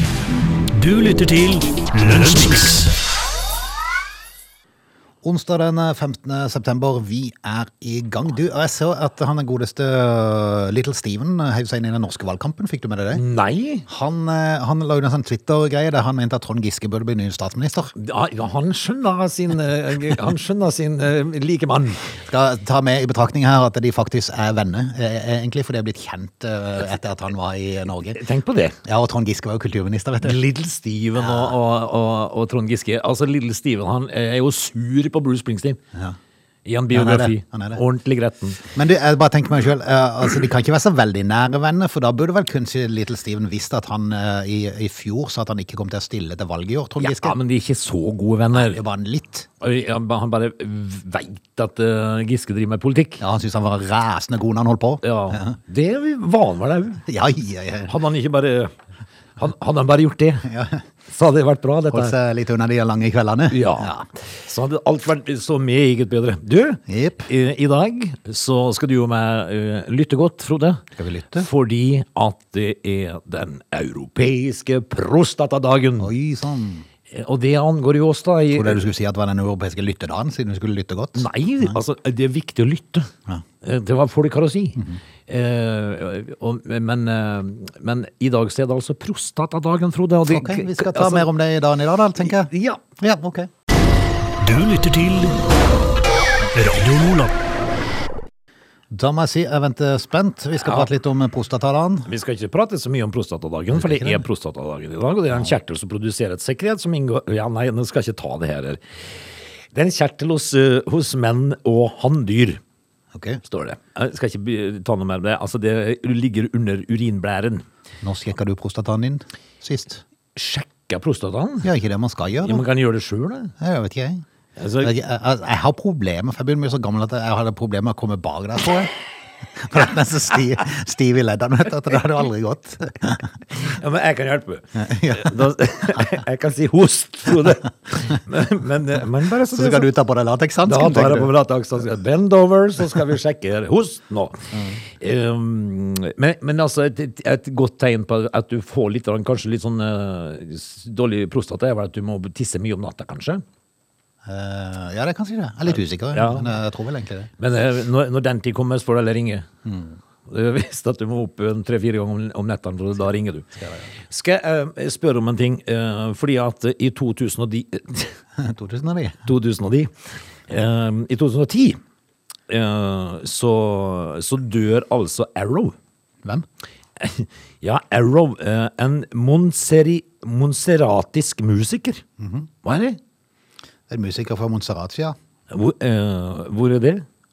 Du lytter til Lønnsmix. Onsdag den 15. september, vi er i gang. Du, og jeg så at han godeste øh, Little Steven heiv seg inn i den norske valgkampen. Fikk du med deg det? Nei. Han, eh, han la ut en sånn Twitter-greie der han mente at Trond Giske burde bli ny statsminister. Ja, Ah, ja, han skjønner sin, eh, han skjønner sin eh, like mann. Skal ta med i betraktning her at de faktisk er venner, eh, egentlig, for de er blitt kjent eh, etter at han var i Norge. Tenk på det. Ja, og Trond Giske var jo kulturminister, vet du. Little Steven og, og, og, og Trond Giske. Altså, Little Steven han eh, er jo sur på Bruce Springsteen. Ja. I han er en det. biografi. Han er det. Ordentlig gretten. Men du, jeg bare tenker meg selv, eh, altså, De kan ikke være så veldig nære venner, for da burde vel kanskje Little Steven visst at han eh, i, i fjor sa at han ikke kom til å stille til valget i år, Trond Ja, Giske. men de er ikke så gode venner. Det var han litt. Han ba- han bare veit at eh, Giske driver med politikk. Ja, Han syntes han var ræsende god når han holdt på. Ja, Det var han vel òg. Ja, ja, ja. Hadde han ikke bare han, Hadde han bare gjort det, ja. så hadde det vært bra, dette. Holdt her. seg litt unna de lange kveldene. Ja. Så hadde alt vært så meget bedre. Du, Jepp. i, i dag så skal du jo med eh, lytte godt, Frode. Skal vi lytte? Fordi at det er den europeiske prostatadagen. Eh, Oi sann. Og det angår jo oss, da. Trodde I, jeg Sånn. du skulle si at det var den europeiske lyttedagen, siden du skulle lytte godt. Nei, altså, det er viktig å lytte. Ja. Mhm. Eh, Det var folk har å si. Eh, og, men, eh, men i dag så er det altså prostatadagen, Frode. Og det, altså, Ok, Vi skal ta mer om det i dagen i dag, da, tenker jeg. Ja. Ja, ok. Du lytter til Radio Nordland. Da må jeg si jeg venter spent. Vi skal Ja. prate litt om prostatalaen. Vi skal ikke prate så mye om prostatadagen, for det er prostatadagen i dag. Og det er en kjertel som produserer et sekret som inngår Ja, nei, nå skal jeg ikke ta det her. her. Det er en kjertel hos, eh, hos menn og hanndyr, Ok. står det. Jeg skal ikke be- ta noe mer om det. Altså, det ligger under urinblæren. Når sjekka du prostataen din sist? Sjekka prostataen? Gjør ikke det man skal Ja, gjøre? man kan gjøre det sjøl, da. Jeg vet ikke, jeg. Altså, Jeg, jeg, jeg har problemer, for jeg begynner å bli så gammel at jeg hadde problemer med å komme bak der, tror jeg. For den er så stiv, stiv i leddene, vet du, at det hadde jo aldri gått. ja, men jeg kan hjelpe. Ja. Da, jeg kan si host, Frode. Men, men, eh, men bare så Så det er sånn- skal du ta på deg Da latexhansken, tar jeg på tenker du. meg lateaksen. Bend over, så skal vi sjekke her. Host nå. Um, men, men altså, et, et- et godt tegn på at du får litt, grann- kanskje litt sånn eh, s- dårlig prostata, er vel at du må tisse mye om natta, kanskje. Eh, ja, det er kanskje det. Jeg er litt usikker, Ja. men jeg tror vel egentlig det. Men eh, når, når den tid kommer, så får du heller ringe. Eh, Hvis at du må opp en tre-fire ganger om, om nettene, for da ringer du. Skal jeg eh, spørre om en ting? Eh, fordi at i 2010 2000 av de. 2009. Eh, I 2010 eh, så, så dør altså Arrow. Hvem? Ja, Arrow, eh, en monseri, monseratisk musiker. Mhm. Hva er det? Det er En musiker fra Montserrat, ja. Hvor, eh, hvor er det?